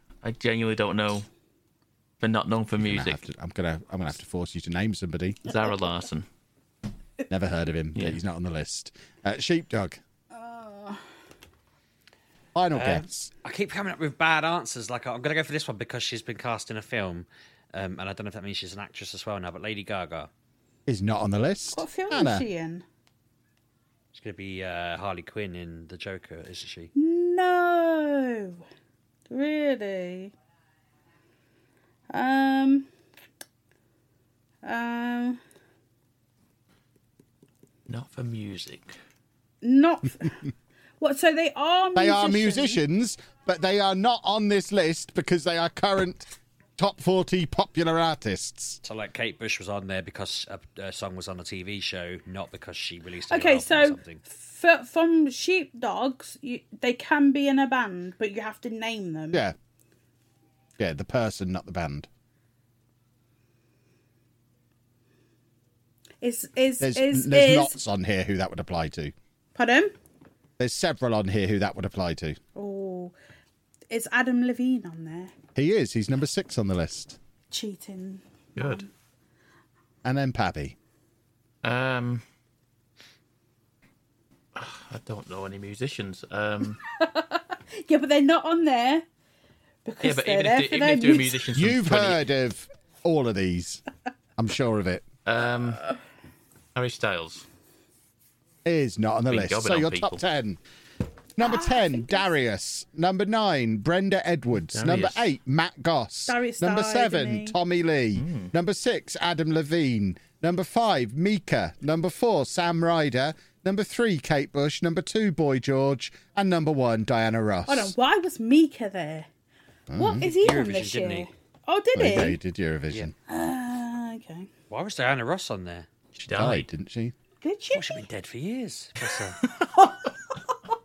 I genuinely don't know but not known for gonna music. have to- I'm gonna I'm gonna have to force you to name somebody. Zara Larson. Never heard of him. Yeah. He's not on the list. Uh, Sheepdog. Final Uh, guess. I keep coming up with bad answers. Like I'm going to go for this one because she's been cast in a film, um, and I don't know if that means she's an actress as well now. But Lady Gaga, He's not on the list. What film Anna. is she in? she's going to be uh, Harley Quinn in The Joker, isn't she? No, really. Um. Um. Not for music. Not. what? So they are. They are musicians. musicians, but they are not on this list because they are current top 40 popular artists. So like Kate Bush was on there because a, a song was on a TV show, not because she released. A new Okay, album or so something. f- from sheepdogs, you, they can be in a band, but you have to name them. Yeah. Yeah, the person, not the band. Is is There's, is there's is? lots on here who that would apply to. Pardon? There's several on here who that would apply to. Oh, is Adam Levine on there? He is. He's number six on the list. Cheating. Good. And then Pappy. Um, I don't know any musicians. Um, Yeah, but they're not on there because yeah, but they're even there if, for they, even their if they were music. musicians, from You've 20 heard of all of these. I'm sure of it. Um, Harry Styles. Is not on the Been list. gobbing So on your people. top 10. Number 10, Darius. Number 9, Brenda Edwards. Number Darius. 8, Matt Goss. Darius Number died, 7, didn't he? Tommy Lee. Hmm. Number 6, Adam Levine. Number 5, Mika. Number 4, Sam Ryder. Number 3, Kate Bush. Number 2, Boy George. And number 1, Diana Ross. Hold on, why was Mika there? What is he on Eurovision, this year? didn't he? Mm-hmm. Oh, There you go, did you he? did Eurovision. Ah, okay. Why was Diana Ross on there? She Died, died. didn't she? Did she? Well, she's been dead for years. Bless her.